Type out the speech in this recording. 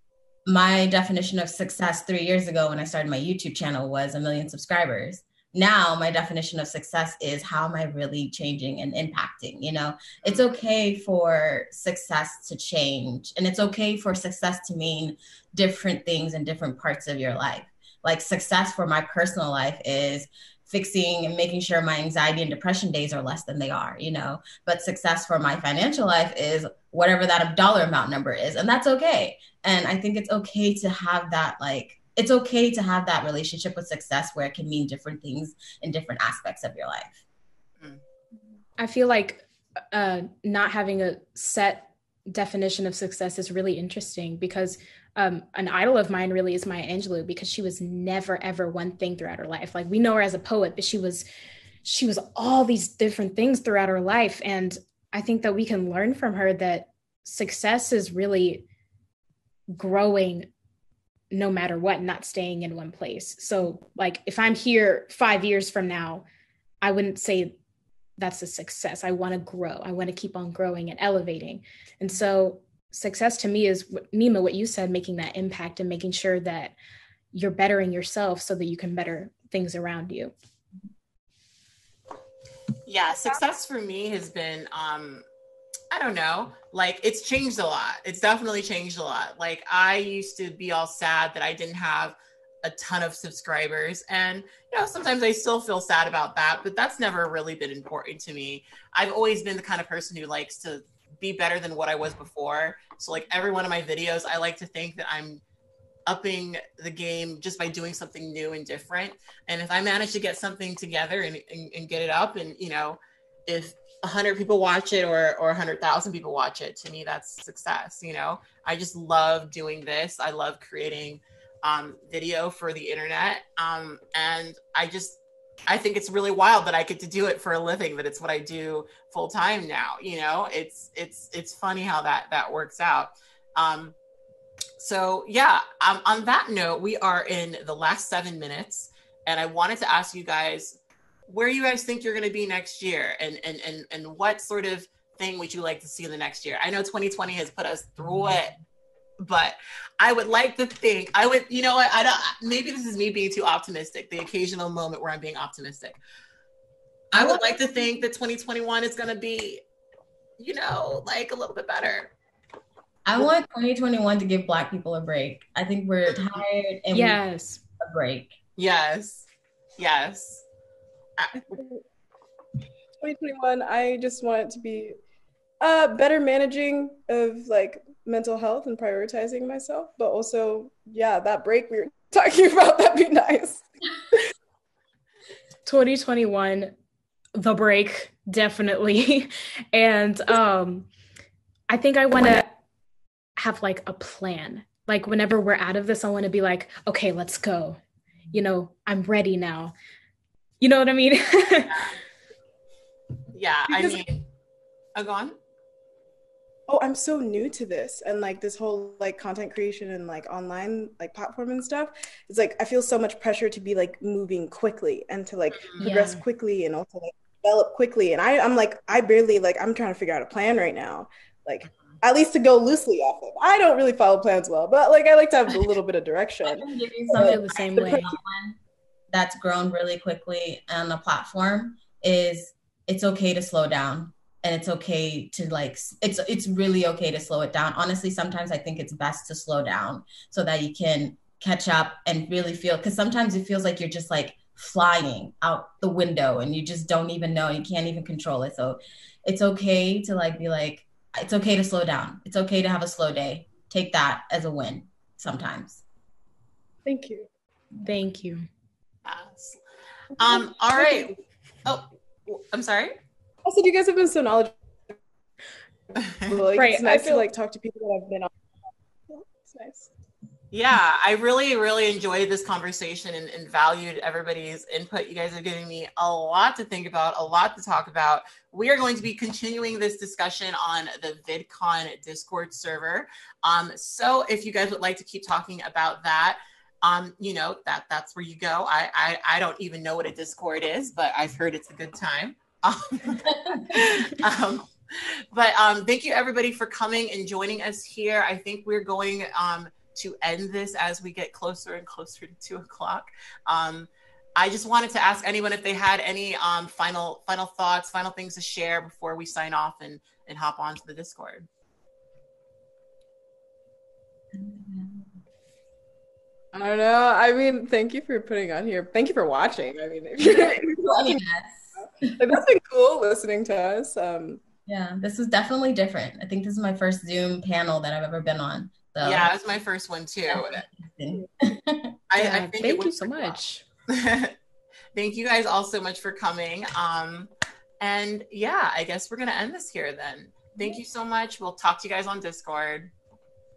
my definition of success three years ago when I started my YouTube channel was a million subscribers. Now my definition of success is how am I really changing and impacting? You know, it's okay for success to change and it's okay for success to mean different things in different parts of your life. Like success for my personal life is fixing and making sure my anxiety and depression days are less than they are, you know. But success for my financial life is whatever that dollar amount number is, and that's okay. And I think it's okay to have that like it's okay to have that relationship with success where it can mean different things in different aspects of your life. I feel like uh, not having a set definition of success is really interesting because um, an idol of mine really is Maya Angelou because she was never ever one thing throughout her life. Like we know her as a poet, but she was she was all these different things throughout her life, and I think that we can learn from her that success is really growing no matter what, not staying in one place. So, like, if I'm here five years from now, I wouldn't say that's a success. I want to grow. I want to keep on growing and elevating. And so, success to me is Nyma, what you said, making that impact and making sure that you're bettering yourself so that you can better things around you. Yeah, success for me has been um I don't know, like it's changed a lot. It's definitely changed a lot. Like I used to be all sad that I didn't have a ton of subscribers and you know sometimes I still feel sad about that, but that's never really been important to me. I've always been the kind of person who likes to be better than what I was before. So like every one of my videos, I like to think that I'm upping the game just by doing something new and different. And if I manage to get something together and, and, and get it up and, you know, if 100 people watch it or, or 100,000 people watch it, to me, that's success. You know, I just love doing this. I love creating um, video for the internet. Um, and I just, I think it's really wild that I get to do it for a living, that it's what I do full time now. You know, it's, it's, it's funny how that, that works out. Um, so yeah, um, on that note, we are in the last seven minutes and I wanted to ask you guys where you guys think you're going to be next year and, and, and, and what sort of thing would you like to see in the next year? I know 2020 has put us through it but I would like to think I would, you know what? I don't maybe this is me being too optimistic, the occasional moment where I'm being optimistic. I would like to think that 2021 is gonna be, you know, like a little bit better. I want 2021 to give black people a break. I think we're tired and yes. a break. Yes. Yes. 2021, I just want it to be uh better managing of like mental health and prioritizing myself, but also, yeah, that break we were talking about, that'd be nice. 2021, the break, definitely. and um I think I wanna have like a plan. Like whenever we're out of this, I want to be like, okay, let's go. You know, I'm ready now. You know what I mean? yeah. yeah, I mean, oh, go on. Oh, I'm so new to this and like this whole like content creation and like online like platform and stuff. It's like I feel so much pressure to be like moving quickly and to like mm-hmm. progress yeah. quickly and also like develop quickly. And I, I'm like, I barely like I'm trying to figure out a plan right now. Like mm-hmm. at least to go loosely off of. I don't really follow plans well, but like I like to have a little bit of direction. I can give something the same way. That's grown really quickly on the platform is it's okay to slow down and it's okay to like it's it's really okay to slow it down. Honestly, sometimes I think it's best to slow down so that you can catch up and really feel because sometimes it feels like you're just like flying out the window and you just don't even know you can't even control it so it's okay to like be like it's okay to slow down. It's okay to have a slow day. Take that as a win sometimes. Thank you. Thank you. Um, all right. Oh, I'm sorry. Also, you guys have been so knowledgeable. like, right. It's nice I feel to like talk to people that have been on. It's nice. Yeah, I really, really enjoyed this conversation and, and, valued everybody's input. You guys are giving me a lot to think about, a lot to talk about. We are going to be continuing this discussion on the VidCon Discord server. Um, so if you guys would like to keep talking about that, um, you know, that that's where you go. I, I, I don't even know what a Discord is, but I've heard it's a good time. um, but um, thank you everybody for coming and joining us here. I think we're going um, to end this as we get closer and closer to two o'clock. Um, I just wanted to ask anyone if they had any um, final final thoughts, final things to share before we sign off and and hop onto the Discord. I don't know. I mean, thank you for putting on here. Thank you for watching. I mean, like, that's been cool listening to us. Um, yeah, this is definitely different. I think this is my first Zoom panel that I've ever been on. So. Yeah, that's my first one too. I, I thank you so much. thank you guys all so much for coming. Um, and yeah, I guess we're gonna end this here then. Thank you so much. We'll talk to you guys on Discord.